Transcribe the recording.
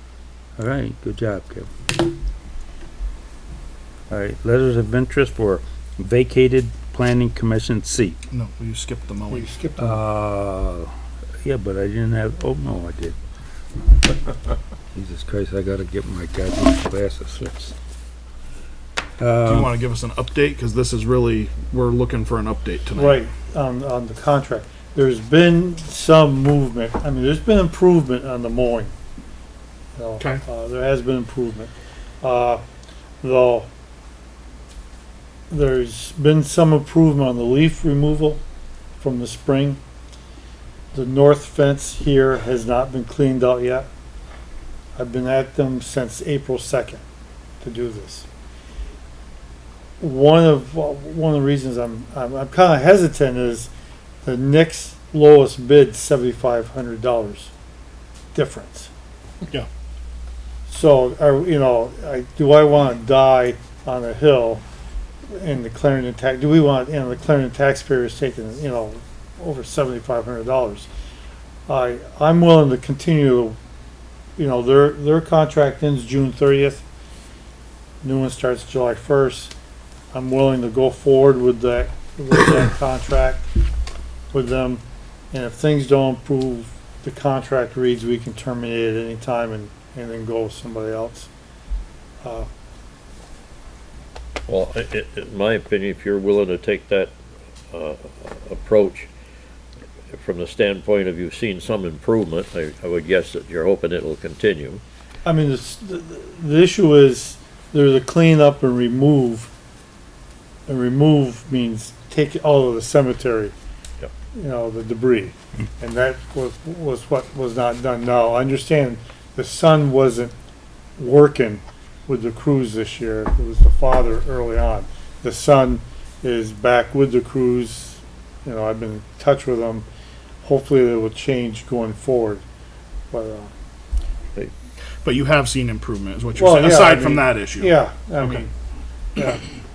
All right, good job, Kevin. All right, letters of interest for vacated planning commission seat. No, you skipped the We mowing. skipped a Uh, yeah, but I didn't have, oh, no, I did. Jesus Christ, I gotta get my goddamn glasses fixed. Um, Do you Uh, want to give us an update? Because this is really, we're looking for an update tonight. Right, on, on the contract. There's been some movement, I mean, there's been improvement on the mowing. You know, Okay. Uh, there has been improvement. Uh, though, there's been some improvement on the leaf removal from the spring. The north fence here has not been cleaned out yet. I've been at them since April second to do this. One of, one of the reasons I'm, I'm, I'm kinda hesitant is the next lowest bid, seventy-five hundred dollars difference. Yeah. So, I, you know, I, do I wanna die on a hill in the Clarendon tax, do we want, you know, the Clarendon taxpayers taking, you know, over seventy-five hundred dollars? I, I'm willing to continue, you know, their, their contract ends June thirtieth. New one starts July first. I'm willing to go forward with that, with that contract with them. And if things don't improve, the contract reads we can terminate at any time and, and then go with somebody else. Uh, Well, i- i- in my opinion, if you're willing to take that uh, approach from the standpoint of you've seen some improvement, I I would guess that you're hoping it'll continue. I mean, this, the, the issue is there's a clean up and remove. And remove means take it all of the cemetery. Yep. You know, the debris. And that was, was what was not done. Now, I understand the son wasn't working with the crews this year. It was the father early on. The son is back with the crews. You know, I've been in touch with him. Hopefully they will change going forward. But, uh, But you have seen improvement, is what you're Well, saying, yeah, aside I from mean, that issue. yeah, I Okay. mean,